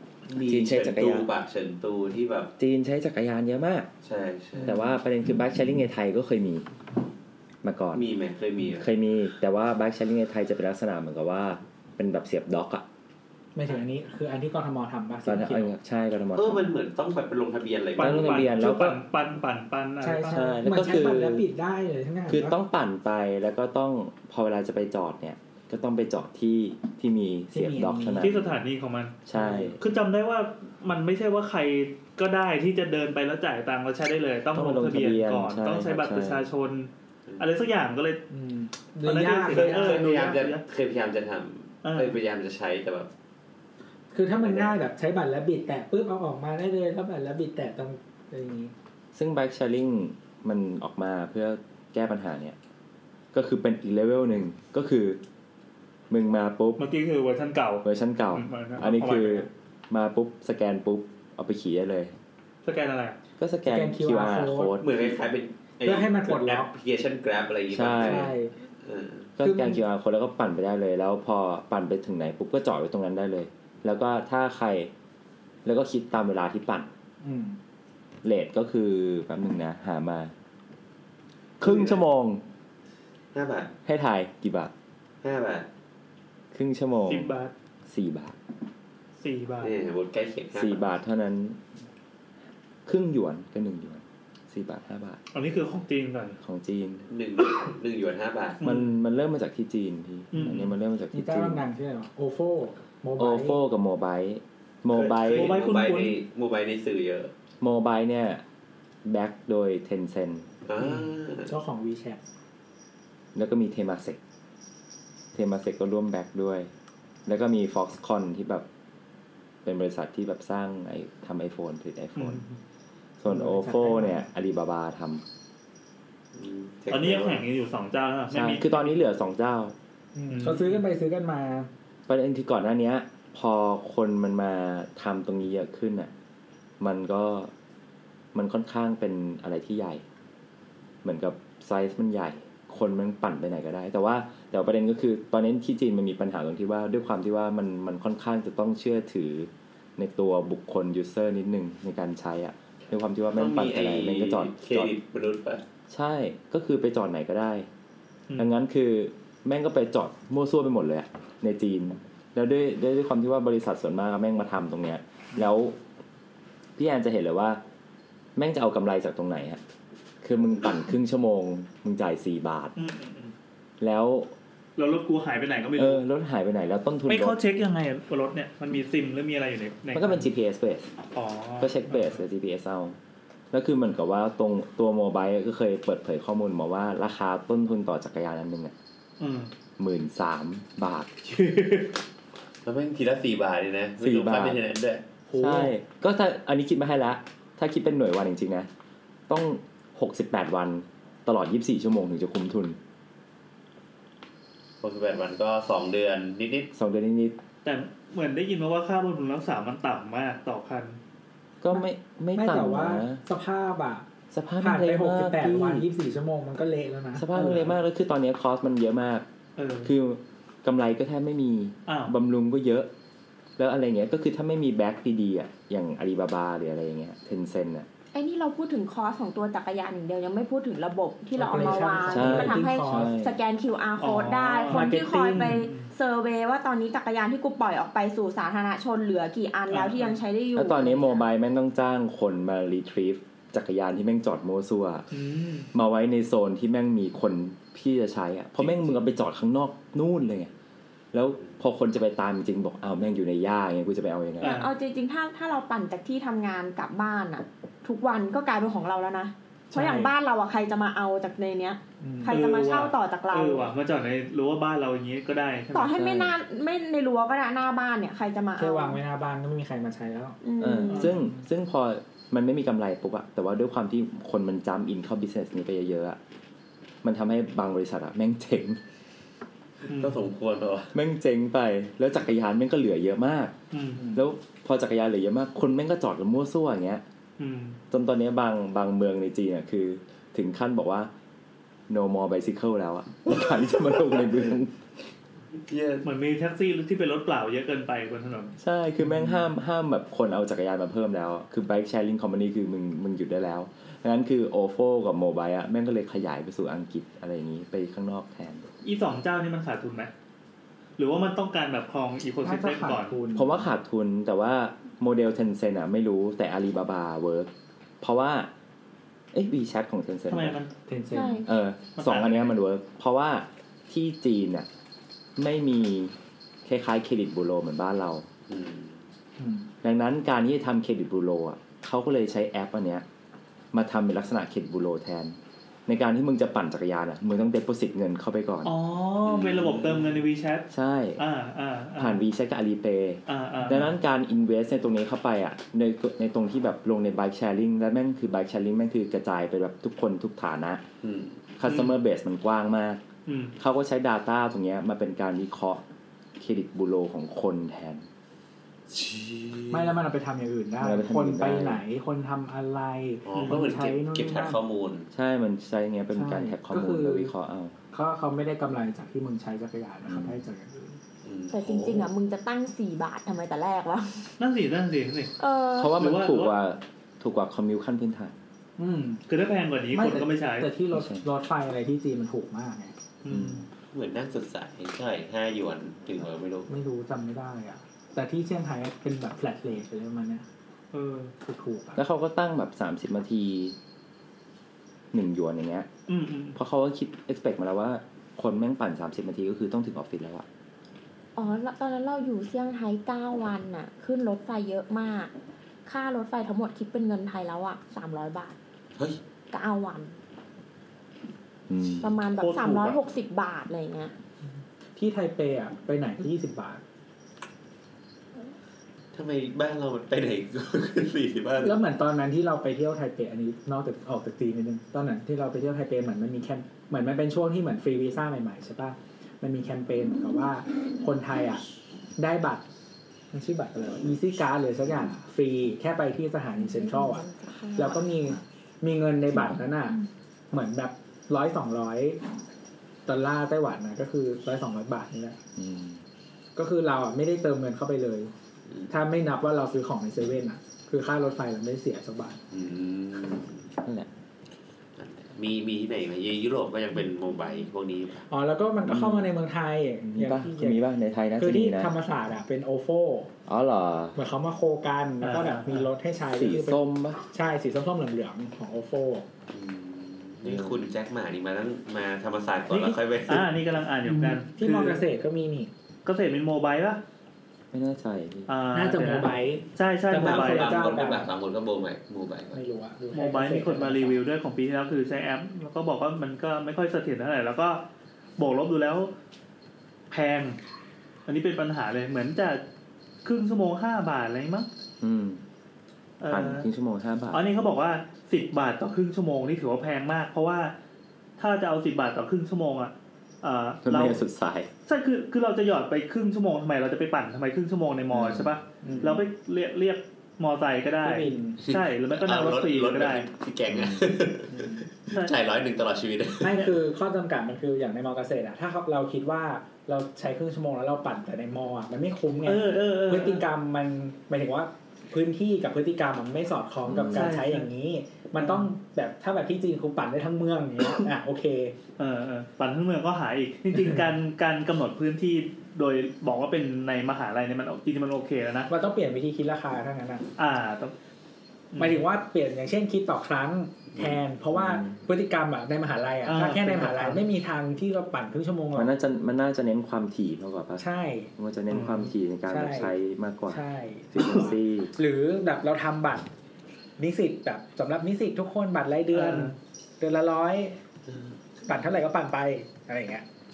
มี จีนใช้ เฉิน จักร ตู ยาน ปะเฉินตูที่แบบ จีนใช้จักรยานเยอะมาก ใช่ใช่ แต่ว่าประเด็นคือไบค์แชร์ลิงในไทยก็เคยมีมาก่อน มีไหมเคยมีเหรอ เคยมี แต่ว่าไบค์แชร์ลิงในไทยจะเป็นลักษณะเหมือนกับว่า เป็นแบบเสียบด็อกอะ ไม่ถึงอันนี้คืออันที่กทมทำปะ ตอนนั้นเออใช่กทม เออมันเหมือนต้องแบบไปลงทะเบียนอะไร ปั่ บ้าน ง โรงเรียนแล้วก็ ปั่นปั่นปั่นปั่นอะไร ใช่ ปั่น ใช่ ใช่ แล้เหวมือ ก็ นใช้ คือ บัตรแล้วปิดได้เลยใช่ไหม คือต้องปั่นไปแล้วก็ต้องพอเวลาจะไปจอดเนี่ย ก็ต้องไปจอดที่ที่มีเสียบด็อกเท่านั้น ที่สถานีของมัน ใช่ คือจำได้ว่ามันไม่ใช่ว่าใครก็ได้ที่จะเดินไปแล้วจ่ายตังค์แล้วใช้ได้เลย ต้องลงทะเบียนก่อน ต้องใช้บัตรประชาชน อะไรสักอย่างก็เลย อืม ตอนนั้น ยาก เรี เค ย ย น ยาก เคยพยายามจะ เออ เคยพยายามจะทำเออเคยพยายามจะใช้แต่แบบ คือถ้ามันง่ายแบบใช้บัตรแล้วบิดแตะปุ๊บเอาออกมาได้เลยแล้วบัตรแล้วบิดแตะตรงอะไรอย่างนี้ ซึ่งไบค์แชร์ลิงมันออกมาเพื่อแก้ปัญหาเนี่ย ก็คือเป็นอีกเลเวลหนึ่งก็คือ มึงมาปุ๊บ เมื่อกี้คือเวอร์ชันเก่า เวอร์ชันเก่า อืมมาครับ อันนี้ เอาใหม่ คือ เลย มาปุ๊บ สแกนปุ๊บ เอาไปขี่ได้เลย สแกนอะไรอะ ก็สแกน สแกน QR QR code code เหมือนคล้ายๆเป็น เพื่อให้มันปลดล็ แอ อก ปพลิเคชัน Grab อะไรอย่างเงี้ย ใช่ เออ ก็ คื ส อ แก มัน น QR code แล้วก็ปั่นไปได้เลย แล้วพอปั่นไปถึงไหนปุ๊บก็จอดไว้ตรงนั้นได้เลย แล้วก็ถ้าใคร แล้วก็คิดตามเวลาที่ปั่น อืม เลทก็คือแป๊บหนึ่งนะ หามา ครึ่งชั่วโมง ห้าบาท ให้ทายกี่บาท ห้าบาท ครึ่งชั่วโมง สิบบาท สี่บาท สี่บาท เนี่ยวนใกล้เคียงห้า สี่ บาท บาทเท่านั้น ครึ่งหยวนก็หนึ่งหยวนสี่บาทห้าบาท อันนี้คือของจีนก่อน ของจีน หนึ่งหนึ่งหยวนห้าบาท มันมันเริ่มมาจากที่จีนพี่ อืม อันนี้มันเริ่มมาจาก มี ที่ เจ้า จีน ดังๆชื่ออะไรวะโอโฟโม โอบ าย โฟกับโมบายโมบาย โมบาย Mobile คุ้น คุ้น ในโมบายในสื่อเยอะ โมบายเนี่ยแบ็กโดยเทนเซน อ่า เจ้าของวีแชท แล้วก็มีเทมาเซกเทมาเซกก็ร่วมแบ็กด้วย แล้วก็มีฟ็อกซ์คอนที่แบบเป็นบริษัทที่แบบสร้างไอทำไอโฟนผลิตไอโฟ อื น ม ส่วนโอโฟเนี่ยอาลีบาบาท ม ตอนนี้ยังแข่งกันอยู่สองเจ้านะ ำ ไม่ ใช่ มี คือตอนนี้เหลือสองเจ้า อืม อืม เขาซื้อกันไปซื้อกันมา ประเด็นที่ก่อนหน้าเนี้ย พอคนมันมาทำตรงนี้เยอะขึ้นอ่ะ มันก็มันค่อนข้างเป็นอะไรที่ใหญ่ เหมือนกับไซส์มันใหญ่ คนมันปั่นไปไหนก็ได้ แต่ว่าแต่ว่าประเด็นก็คือ ตอนนี้ที่จีนมันมีปัญหาตรงที่ว่าด้วยความที่ว่ามันมันค่อนข้างจะต้องเชื่อถือในตัวบุคคลยูเซอร์นิดนึงในการใช้อ่ะด้วยความที่ว่าแม่ ต้อง ง ปั่ มี นไป ไอ้ ไหนแม่งก็จอด เค จ ร อด ดิตมนุษย์ปะ ใช่ก็คือไปจอดไหนก็ได้ อืม ดังนั้นคือแม่งก็ไปจอดมั่วซั่วไปหมดเลยอะในจีน แล้วด้วยด้วยด้วยความที่ว่าบริษัทส่วนมากแม่งมาทำตรงเนี้ย แล้วพี่แอนจะเห็นเลยว่า แม่งจะเอากำไรจากตรงไหนฮะ คือมึงปั่นครึ่งชั่วโมง มึงจ่ายสี่บาท อืมอืมอืม แล้ว แล้วรถกูหายไปไหนก็ไม่ เอ รู้ อรถหายไปไหน แล้วต้นทุน ไม่ ร เขา ถ เช็คยังไงอะว่ารถเนี่ยมันมีซิมหรือมีอะไรอยู่ในใ มันก็เป็น GPS base อ๋อ ก็เช็คเบสกับ GPS เอา แล้วคือเหมือนกับว่าตรงตัวโมบายก็เคยเปิดเผยข้อมูลมาว่าราคาต้นทุนต่อจักรยานอันหนึ่งอะ อืม หมื่นสามบาท แล้วแม่งทีละสี่บาทเลยนะ สี่บาท ไม่รวมค่เมนเทนแนนซ์ด้วย ใช่ ก็ถ้าอันนี้คิดมาให้แล้ว ถ้าคิดเป็นหน่วยวันจริงๆนะ ต้อง 68 วันตลอด 24 ชั่วโมงถึงจะคุ้มทุน หกสิบแปดวันก็สองเดือนนิด 2 เดือนนิด แต่เหมือนได้ยินมาว่าค่าบำรุงรักษา มันต่ำมากต่อคัน ๆก็ไม่ไม่ ไม่แต่ ต่ำ ว่า นะ สภาพอะ สภาพมั ผ่าน น เละ ไปหก มา สิบ ก แปดวัน พี่ ยี่สิบสี่ชั่วโมงมันก็เละแล้วนะ สภาพมันเละมาก แล้วคือตอนนี้คอสมันเยอะมาก เออ คือกำไรก็แทบไม่มี อ้าว บำรุงก็เยอะ แล้วอะไรเงี้ย ก็คือถ้าไม่มีแบ็คดีๆอ่ะ อย่างอาลีบาบาหรืออะไรอย่างเงี้ย เทนเซ็นอ่ะ ไอ้นี่เราพูดถึงคอสของตัวจักรยานอย่างเดียวยังไม่พูดถึงระบบที่เราเอามาวาง ใช่ ที่มันทำให้ คอส สแกน QR อ๋อ code ได้ คนที่ marketing คอยไปเซอร์เวย์ว่าตอนนี้จักรยานที่กูปล่อยออกไปสู่สาธารณชนเหลือกี่อันแล้ว อ่า ที่ยังใช้ได้อยู่ แล้วตอนนี้โมบายแม่งต้องจ้างคนมารีทรีฟจักรยานที่แม่งจอดโมวซัว อืม มาไว้ในโซนที่แม่งมีคนที่จะใช้อะเพราะแม่งมึงเอาไปจอดข้างนอกนู่นเลยไงแล้วพอคนจะไปตามจริงๆบอกอ้าวแม่งอยู่ในย่าไงกูจะไปเอายังไง อ่า เอาจริงๆ ถ้าถ้าเราปั่นจากที่ทำงานกลับบ้านอะทุกวันก็กลายเป็นของเราแล้วนะ เพราะอย่างบ้านเราอะใครจะมาเอาจากในเนี้ย อืม ใครจะมาเช่าต่อจากเรา เออว่ะมาจอดในรั้วบ้านเราอย่างงี้ก็ได้ใช่ไหม ต่อให้ไม่หน้าไม่ในรั้วก็ได้หน้าบ้านเนี่ยใครจะมา แค่ เอา วางไว้หน้าบ้านก็ไม่มีใครมาใช้แล้ว อืม เออซึ่งซึ่งพอมันไม่มีกำไรปุ๊บอะแต่ว่าด้วยความที่คนมันจ u m อินเข้าบิสเนสนี้ไปเยอะๆอะมันทำให้บางบริษัทอะแม่งเจ๋ง อืม ๆก็สมควรเหรอ แม่งเจ๋งไป แล้วจักรยานแม่งก็เหลือเยอะมาก อืม แล้วพอจักรยานเหลือเยอะมากคนแม่งก็จอดกันมั่วซั่วอย่างเงี้ย อืม จนตอนนี้บางบางเมืองในจีนอ่ะคือ ถึงขั้นบอกว่า no more bicycle แล้วอ่ะในการที่จะมาลงในเมือง เหี้ย เหมือนมีแท็กซี่ที่เป็นรถเปล่าเยอะเกินไปบนถนน ใช่ คือแม่งห้ามห้ามแบบคนเอาจักรยานมาเพิ่มแล้ว คือ bike sharing company คือมึงมึงหยุดได้แล้วดังนั้นคือ o f o กับ mobile อ่ะ แม่งก็เลยขยายไปสู่อังกฤษอะไรอย่างนี้ไปข้างนอกแทน อีสองเจ้านี่มันขาดทุนไหม หรือว่ามันต้องการแบบครองอีโคซิ น่า ส จะ เต็ม ขาดก่อน ทุน ผมว่าขาดทุนแต่ว่าโมเดล Tencent อ่ะ ไม่รู้แต่ Alibaba work เพราะว่า เอ้ย WeChat ของ Tencent ทำไมมัน เทนเซ็น ใช่ เออสองอันเนี้ยมันเวิร์กเพราะว่าที่จีนน่ะไม่มีคล้ายๆเครดิตบูโรเหมือนบ้านเรา อืม อืม ดังนั้นการที่จะทำเครดิตบูโรอ่ะเขาก็เลยใช้แอปอันเนี้ยมาทำเป็นลักษณะเครดิตบูโรแทน ในการที่มึงจะปั่นจักรยานอ่ะมึงต้องเด p o สิ t เงินเข้าไปก่อน อ๋อ เป็นระบบเติมเงินในวีแชท ใช่ อ่าอ่า ผ่านวีใช้กับอาลีเปย์ อ่าอ่า ดังนั้นการอินเวสในตรงนี้เข้าไปอ่ะในในตรงที่แบบลงใน Bike Sharing และแม่งคือ Bike Sharing แม่งคือกระจายไปแบบทุกคนทุกฐานะ อืม คัสเตอร์เบสมันกว้างมาก อืม เขาก็ใช้ Data ตรงเนี้ยมาเป็นการวิเคราะห์เครดิตบูโรของคนแทน ไม่แล้วมันเอาไปทำอย่างอื่นได้ เอาไปทำอ ค ย่าง น อื่นได้ ไปไหนคนทำอะไร อ๋อก็เหมือนเก็บเก็บฐานข้อมูล ใช่มันใช้อย่างเงี้ยเป็นการ ใช่ แท็กข้อ ก็ มู คื ล อ เพื่อวิเคราะห์เอา เขาเขาไม่ได้กำไรจากที่มึงใช้จักรยานนะเขาได้จากอย่างอื่น แต่จริง ๆอ่ะมึงจะตั้งสี่บาททำไมแต่แรกวะ นั่นสินั่นสินั่นสิ เออ เพราะว่ามัน หรือว่า ถูกกว่าถูกกว่าคอมมิวขั้นพื้นฐาน อืม คือถ้าแพงกว่านี้คนก็ไม่ใช้ แต่ที่รถ ไม่ใช่ รถไฟอะไรที่จีนมันถูกมากไง อืม เหมือนนั่งสดใสเท่าไหร่ห้าหยวนถึงเหรอไม่รู้ ไม่รู้จำไม่ได้อ่ะ แต่ที่เชียงไฮ้เป็นแบบแฟลตเลทอะไรประมาณเนี้ย เออ ถูกๆอ่ะ แล้วเขาก็ตั้งแบบสามสิบ30นาทีหนึ่งหยวนอย่างเงี้ย อืมอืม เพราะเขาก็คิด expect มาแล้วว่า คนแม่งปั่นสามสิบนาทีก็คือต้องถึงออฟฟิศแล้วอะ อ๋อแล้วตอนนั้นเราอยู่เซี่ยงไฮ้เก้าวันน่ะ ขึ้นรถไฟเยอะมาก ค่ารถไฟทั้งหมดคิดเป็นเงินไทยแล้วอ่ะสามร้อยบาท เฮ้ย เก้าวัน อืม ประมาณแบบสามร้อยหกสิบบาทอะไรอย่างเงี้ย ที่ไทเปอ่ะไปไหนยี่สิบบาท ทำไมบ้านเรามันไปไหน ขึ้นสี่สิบบ้าน แล้วเหมือนตอนนั้นที่เราไปเที่ยวไทเปอันนี้นอกจากออกจากจีนนิดนึงตอนนั้นที่เราไปเที่ยวไทเปเหมือนมันมีแคมเหมือนมันเป็นช่วงที่เหมือนฟรีวีซ่าใหม่ๆใช่ปะมันมีแคมเปญเหมือนกับว่าคนไทยอ่ะได้บัตรมันชื่อบัตรอะไรอีซี่การ์ดหรือสักอย่างฟรีแค่ไปที่สถานีเซ็นทรัลอ่ะ แล้วก็มีมีเงินในบัตรนั้นอ่ะ เหมือนแบบร้อยสองร้อยดอลลาร์ไต้หวันนะก็คือร้อยสองร้อยบาทนี่แหละ อืม ก็คือเราอ่ะไม่ได้เติมเงินเข้าไปเลย ถ้าไม่นับว่าเราซื้อของในเซเว่นอ่ะ คือค่ารถไฟเราไม่ได้เสียสักบาท อืม นั่นแหละ มีมีที่ไหนไหมยุโรปก็ยังเป็นโมไบพวกนี้ป่ะ อ๋อแล้วก็มันก็เข้ามาในเมืองไทย มีปะ ที่ มีปะในไทยนะ คือ จะมี ที่ นะ ธรรมศาสตร์อ่ะเป็นโอโฟ อ๋อเหรอ เหมือนเขามาโคกันแล้วก็แบบมีรถให้ใช้ สี ก็คือเป็น ส้มปะ ใช่สีส้มๆเหลืองๆของโอโฟ อืมนี่คุณแจ็คหมานี่มาตั้งมาธรรมศาสตร์ก่อนแล้วค่อยไป อ่านี่กำลังอ่านอยู่เหมือนกัน ที่มอเกษตรก็มีนี่ เกษตรเป็นโมบายป่ะ ไม่แน่ใจพี่ อ่ น่าจะโมบาย ใช่ใช่ แต่ โม บาง บาย คน ละ บางคนก็แบบบางคนก็โมไบโมไบก่อน ไม่รู้อะ โมบายมีคนมารีวิวด้วยของปีที่แล้วคือใช้แอป แล้วก็บอกว่ามันก็ไม่ค่อยเสถียรเท่าไหร่แล้วก็บวกลบดูแล้วแพง อันนี้เป็นปัญหาเลยเหมือนจะครึ่งชั่วโมงห้าบาทอะไรมั้ง อืม เอ่อ ปั่นครึ่งชั่วโมงห้าบาท อันนี้เขาบอกว่าสิบบาทต่อครึ่งชั่วโมงนี่ถือว่าแพงมาก เพราะว่าถ้าจะเอาสิบบาทต่อครึ่งชั่วโมงอ่ะเอ่อ จน เรา ไม่สุดสาย ใช่คือคือเราจะหยอดไปครึ่งชั่วโมงทำไมเราจะไปปั่นทำไมครึ่งชั่วโมงในมอใช่ปะเราไปเรียกเรียกมอไซค์ก็ได้ ไม่บิน ใช่หรือไม่ก็นั่งรถฟรีก็ได้ ที่แกงอะ ใช่ จ่ายร้อยหนึ่งตลอดชีวิตอะ ไม่คือข้อจำกัดมันคืออย่างในมอเกษตรอะถ้าเราคิดว่าเราใช้ครึ่งชั่วโมงแล้วเราปั่นแต่ในมออะมันไม่คุ้มไง เออเออเออ พฤติกรรมมันหมายถึงว่าพื้นที่กับพฤติกรรมมันไม่สอดคล้องกับการ ใช่ ใช้อย่างนี้ มันต้องแบบถ้าแบบที่จีนคือปั่นได้ทั้งเมืองอย่างเงี้ยอ่ะโอเค เออเออปั่นทั้งเมืองก็หายอีก จริงๆ การการกำหนดพื้นที่โดยบอกว่าเป็นในมหาลัยเนี่ยมันจริงๆมันโอเคแล้วนะ มันต้องเปลี่ยนวิธีคิดราคาทั้งนั้นอ่ะ อ่าต้อง หมายถึงว่าเปลี่ยนอย่างเช่นคิดต่อครั้งแทน เพราะว่า อืม พฤติกรรมอ่ะในมหาลัยอ่ะถ้าแค่ในมหาลัยไม่มีทางที่เราปั่นครึ่งชั่วโมงหรอ มัน ก น่าจะมันน่าจะเน้นความถี่มากกว่าปะ ใช่ มันจะเน้นความถี่ในการ ใช่ แบบใช้มากกว่า ใช่ ฟิชเชนซี่ หรือแบบเราทำบัตรนิสิตแบบสำหรับนิสิตทุกคนบัตรรายเดือน เดือนละร้อยปั่นเท่าไหร่ก็ปั่นไปอะไรอย่างเงี้ย